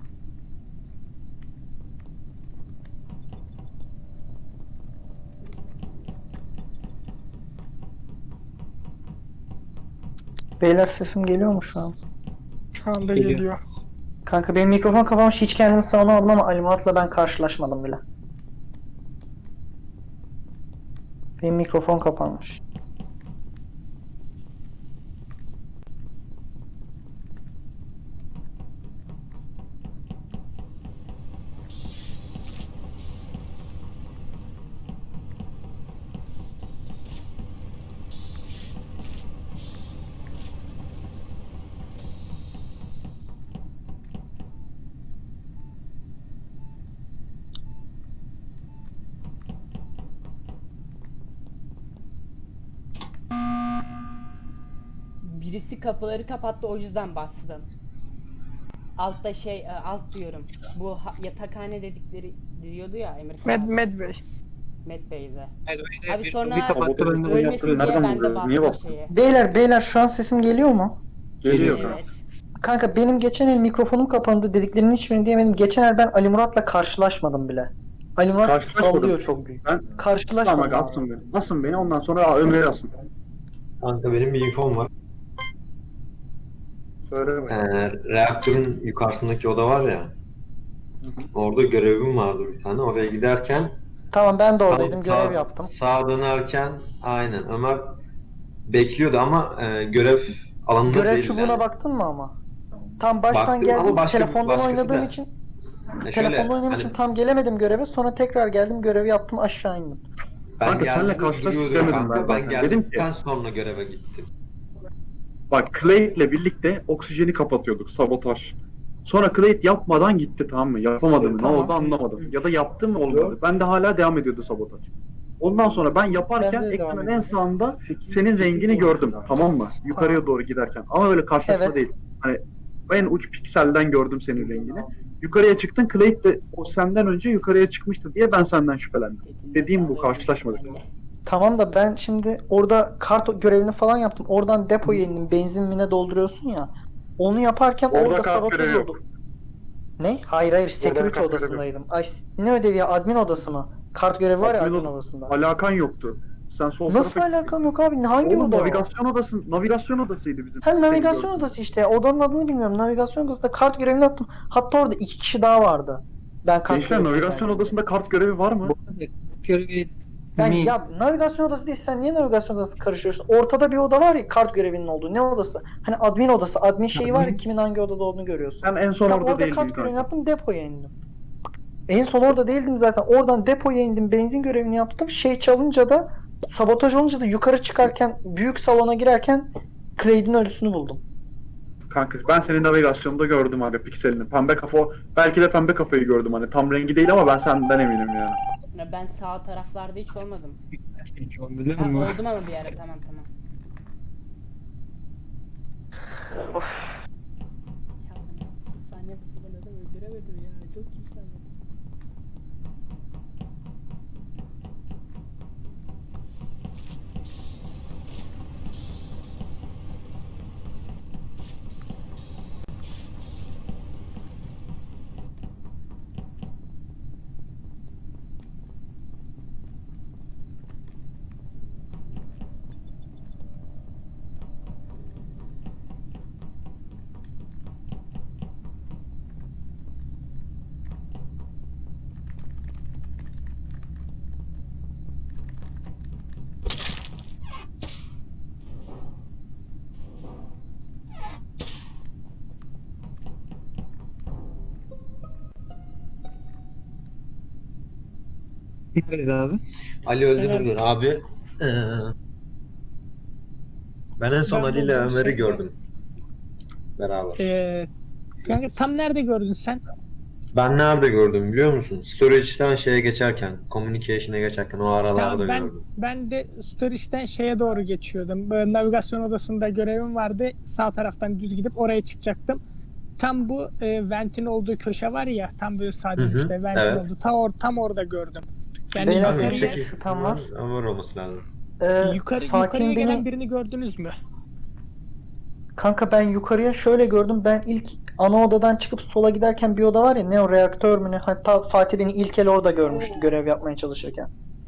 Beyler sesim geliyor mu şu an? Şu anda Geliyor. geliyor. Kanka benim mikrofon kapanmış hiç kendimi savunamadım ama Ali Murat'la ben karşılaşmadım bile. Benim mikrofon kapanmış. Birisi kapıları kapattı o yüzden bastım. Altta şey e, alt diyorum. Bu ha- yatakhane dedikleri diyordu ya Emir Med, Med, Bey. Med Bey'de. Abi Abi sonra bir kapattı Sabotajı ben de koyun oynadım. yaptın, Ölmesin diye nereden ben de buluyorsun? Niye bastım bastın? şeye. Beyler beyler şu an sesim geliyor mu? Geliyor. Evet. Kanka benim geçen el mikrofonum kapandı dediklerinin hiçbirini diyemedim. Geçen el ben Ali Murat'la karşılaşmadım bile. Ali Murat sallıyor çok büyük. Ben tamam Karşılaşmadım. aga asın beni. Asın beni ondan sonra aa, Ömer'i asın. Kanka benim bir infom var. Söyle bak. Ee, reaktörün yukarısındaki oda var ya. Orada görevim vardı bir tane. Oraya giderken Tamam ben de oradaydım sağ- görev yaptım. Sağa dönerken aynen Ömer bekliyordu ama e, görev alanında Görev değildi. çubuğuna yani. baktın mı ama? Tam baştan Baktım geldim ama başka- telefondan başkası oynadığım da. için E, şöyle, telefondan oynadığım hani için tam gelemedim göreve sonra tekrar geldim görevi yaptım aşağı indim. ben Kanka, senle geldim karşılaştık demedim kanka. ben Ben, zaten. Dedim ki- geldikten sonra göreve gittim. Bak Clayt'le birlikte oksijeni kapatıyorduk sabotaj. Sonra Clayt yapmadan gitti tamam mı? Yapamadı mı? Ne Tamam. oldu anlamadım. Ya da yaptı mı olmadı. Ben de hala devam ediyordu sabotaj. Ondan sonra ben yaparken Ben ekranın en sağında senin rengini gördüm tamam mı? Yukarıya doğru giderken. Ama öyle karşılaşma Evet. değil. Hani en uç pikselden gördüm senin rengini. Yukarıya çıktın Clayt de o senden önce yukarıya çıkmıştı diye ben senden şüphelendim. Dediğim bu, karşılaşmadık. Tamam da ben şimdi orada kart görevini falan yaptım. Oradan depoya indim. Benzin mine dolduruyorsun ya. Onu yaparken Orada orada, kart sabotaj görevi yok. oldu. Ne? Hayır hayır security kart görevi odasındaydım. Ay ne ödevi ya? Admin odası mı? Kart görevi var ya Admin admin od- odasında. Alakan yoktu. Sen sol Nasıl tarafa alakam yok abi? Hangi Oğlum oda o? navigasyon odası, navigasyon odasıydı bizim. Ha navigasyon odası işte. Odanın adını bilmiyorum. Navigasyon odasında kart görevini yaptım. Hatta orada iki kişi daha vardı. Ben kart Gençler görevini navigasyon odasında kart görevi var mı? Görevi Yani Mi- ya navigasyon odası değil sen niye navigasyon odası karışıyorsun? Ortada bir oda var ya kart görevinin olduğu. Ne odası? Hani admin odası. Admin şeyi var ya kimin hangi odada olduğunu görüyorsun. Ben en son Ben orada orada değildim kart kanka. görevini yaptım depoya indim. En son orada değildim zaten. Oradan depoya indim. Benzin görevini yaptım. Şey çalınca da sabotaj olunca da yukarı çıkarken büyük salona girerken Clay'din ölüsünü buldum. Kanka ben senin navigasyonda gördüm abi pikselini. Pembe kafa belki de pembe kafayı gördüm hani tam rengi değil ama ben senden eminim yani. Ya Ben sağ taraflarda hiç olmadım. Biliyor Ha, musun? oldum ama bir ara tamam tamam. Ya ben 30 saniye basılan adam öldüremedim ya. Çok iyi sandım. Nerede abi? Ali göre abi. eee, ben en son Ben Ali ile buldum Ömer'i şey- gördüm. Beraber. Ee, kanka tam nerede gördün sen? Ben nerede gördüm biliyor musun? Storage'den şeye geçerken, communication'a geçerken o aralarda Tamam, ben gördüm. ben de storage'den şeye doğru geçiyordum. Böyle navigasyon odasında görevim vardı. Sağ taraftan düz gidip oraya çıkacaktım. Tam bu e, ventin olduğu köşe var ya, tam böyle sağ Hı hı, işte ventin evet. olduğu. Ta or, tam orada gördüm. Yani Beyler, de- yüksek şüphem var. Ömer olması lazım. Ee, yukarı, Fatih'in yukarıya gelen beni- birini gördünüz mü? Kanka ben yukarıya şöyle gördüm. Ben ilk ana odadan çıkıp sola giderken bir oda var ya ne o reaktör mü ne? Hatta Fatih beni ilk el orada görmüştü görev yapmaya çalışırken.